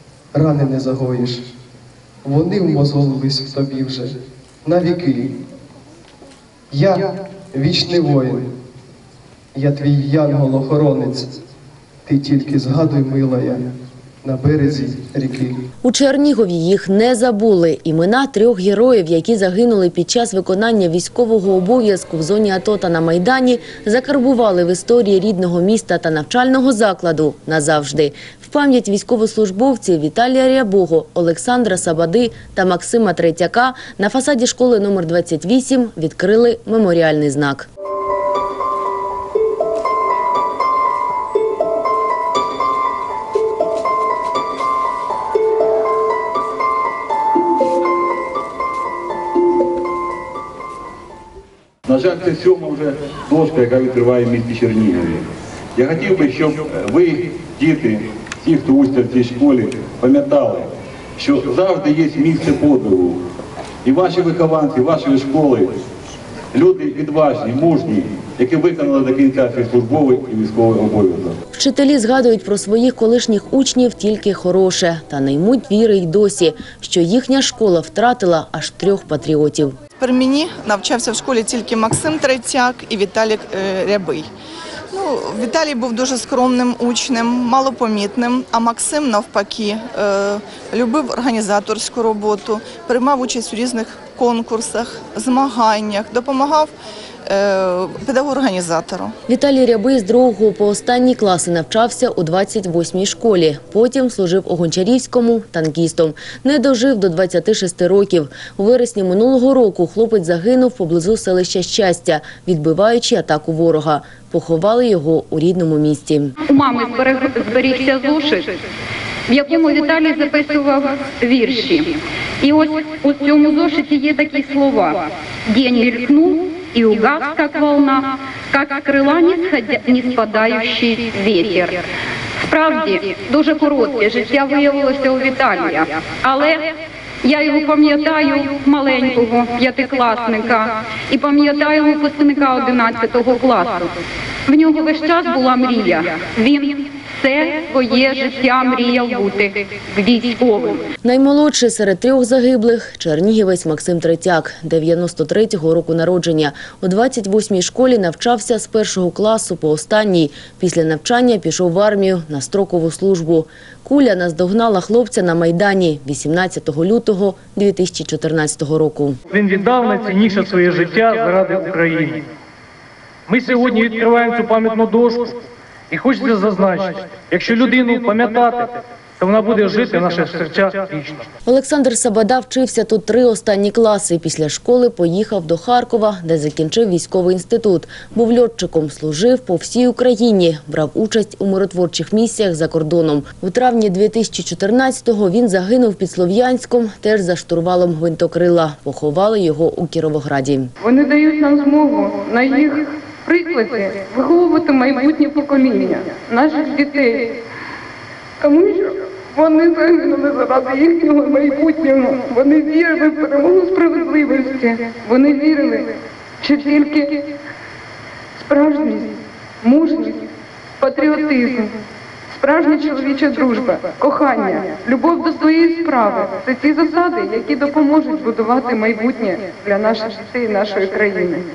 рани не загоїш. Вони вмозолились в тобі вже навіки. Я вічний воїн, я твій янгол-охоронець. Ти тільки згадуй, милая, на березі ріки. У Чернігові їх не забули. Імена трьох героїв, які загинули під час виконання військового обов'язку в зоні АТО та на Майдані, закарбували в історії рідного міста та навчального закладу назавжди. В пам'ять військовослужбовців Віталія Рябого, Олександра Сабади та Максима Третяка на фасаді школи номер 28 відкрили меморіальний знак. На жаль, це сьома вже дошка, яка відкриває в місті Чернігові. Я хотів би, щоб ви, діти, ті, хто учиться в цій школі, пам'ятали, що завжди є місце подвигу. І ваші вихованці, вашої школи, люди відважні, мужні, які виконали до кінця свій службовий і військовий обов'язок. Вчителі згадують про своїх колишніх учнів тільки хороше та не ймуть віри й досі, що їхня школа втратила аж трьох патріотів. При мені навчався в школі тільки Максим Третяк і Віталік е, Рябий. Ну, Віталій був дуже скромним учнем, малопомітним, а Максим, навпаки, е, любив організаторську роботу, приймав участь у різних конкурсах, змаганнях, допомагав педагогу-організатору. Віталій Рябий з другого по останні класи навчався у 28-й школі. Потім служив у Гончарівському танкістом. Не дожив до 26 років. У вересні минулого року хлопець загинув поблизу селища Щастя, відбиваючи атаку ворога. Поховали його у рідному місті. У мами зберігся зошит, в якому Віталій записував вірші. І ось у цьому зошиті є такі слова. День мелькнув і угас, как волна, как с крила не, спадаючий вітер. Справді, дуже коротке життя виявилося у Віталія, але я його пам'ятаю маленького п'ятикласника і пам'ятаю випускника 11 класу. В нього весь час була мрія. Він все своє життя мріяв бути військовим. Наймолодший серед трьох загиблих – чернігівець Максим Третяк, 93-го року народження. У 28-й школі навчався з першого класу по останній. Після навчання пішов в армію на строкову службу. Куля наздогнала хлопця на Майдані 18 лютого 2014 року. Він віддав найцінніше своє життя заради України. Ми сьогодні відкриваємо цю пам'ятну дошку і хочеться зазначити, якщо людину пам'ятати, то вона буде жити в наших серцях вічно. Олександр Сабада вчився тут три останні класи. Після школи поїхав до Харкова, де закінчив військовий інститут. Був льотчиком, служив по всій Україні, брав участь у миротворчих місіях за кордоном. У травні 2014-го він загинув під Слов'янськом, теж за штурвалом гвинтокрила. Поховали його у Кіровограді. Вони дають нам змогу на їх прикладі виховувати майбутнє покоління, наших дітей. Тому що вони загинули заради їхнього майбутнього. Вони вірили в перемогу справедливості. Вони вірили, що тільки справжність, мужність, патріотизм, справжня чоловіча дружба, кохання, любов до своєї справи це ті засади, які допоможуть будувати майбутнє для наших дітей, нашої країни.